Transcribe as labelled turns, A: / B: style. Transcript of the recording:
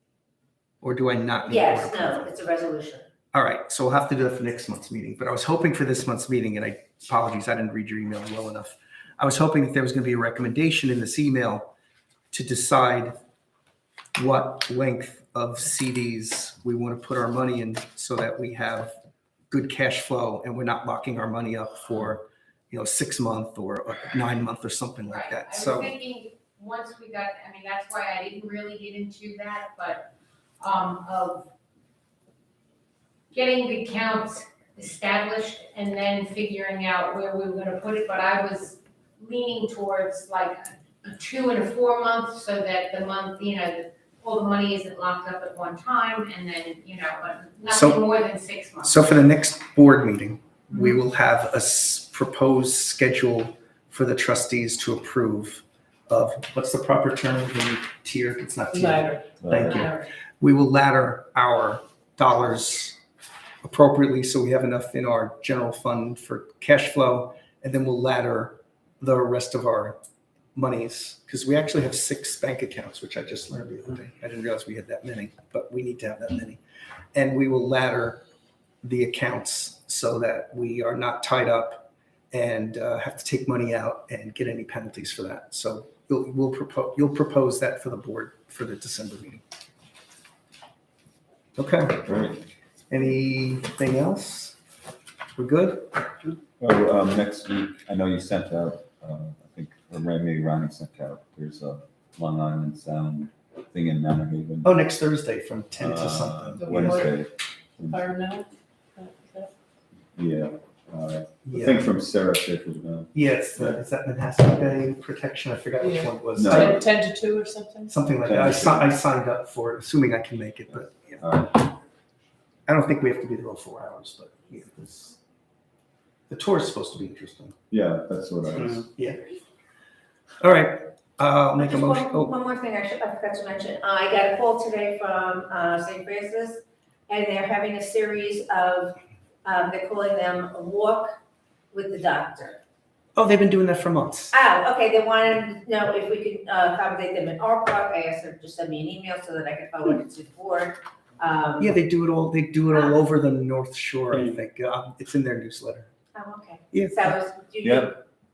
A: Or do I not need? board
B: Yes,
A: approval?
B: no, it's a resolution.
A: All right, so we'll have to do that for next month's meeting, but I was hoping for this month's meeting, and I apologies, I didn't read your email well enough. I was hoping that there was going to be a recommendation in this email to decide what length of CDs we want to put our money in so that we have good cash flow and we're not locking our money up for, you know, six month or or nine month or something like
C: Right.
A: that. So.
C: I was thinking, once we got, I mean, that's why I didn't really get into that, but, um, of getting the counts established and then figuring out where we were gonna put it, but I was leaning towards like a two and a four month, so that the month, you know, all the money isn't locked up at one time, and then, you know, but
A: So-
C: nothing more than six months.
A: So for the next board meeting, we will have a s- proposed schedule for the trustees to approve of, what's the proper term, when you tier, it's not tier.
D: Uh,
A: Thank you. We will ladder our dollars appropriately, so we have enough in our general fund for cash flow. And then we'll ladder the rest of our monies, because we actually have six bank accounts, which I just learned the other day. I didn't realize we had that many, but we need to have that many. And we will ladder the accounts so that we are not tied up and uh, have to take money out and get any penalties for that. So you'll, we'll propose, you'll propose that for the board for the December meeting. Okay,
D: Alright,
A: anything else? We're good?
D: well, um, next week, I know you sent out, um, I think, or maybe Ronnie sent out, there's a Long Island Sound thing in Mount Haven.
A: Oh, next Thursday from 10
D: uh,
A: to something.
D: Wednesday,
E: Environmental? uh,
D: yeah, uh, I
A: Yeah,
D: think from Sarah Fisher, no,
A: yeah, it's, the- is that Manhasset Bay Protection? I forgot which
E: Yeah.
A: one it was.
D: No.
E: Ten, ten to two or something?
A: Something like that. I si- I signed up for it, assuming I can make it, but yeah.
D: alright,
A: I don't think we have to be there all four hours, but yeah, this, the tour is supposed to be interesting.
D: yeah, that's what I was.
A: Yeah. All right, uh, I'll make a
B: Just
A: motion.
B: one,
A: Oh,
B: one more thing I should, I forgot to mention, Uh, I got a call today from, uh, St. Francis, and they're having a series of, um, they're calling them a walk with the doctor.
A: oh, they've been doing that for months.
B: Oh, okay, they wanted to know if we could uh, accommodate them in our park, I asked them to send me an email so that I could forward it to the board. Um,
A: Yeah, they do it all, they do it
B: Ah.
A: all over the North Shore, I think. Uh, It's in their newsletter.
B: Oh, okay,
A: Yeah,
B: so, you,
D: Yeah.
B: you-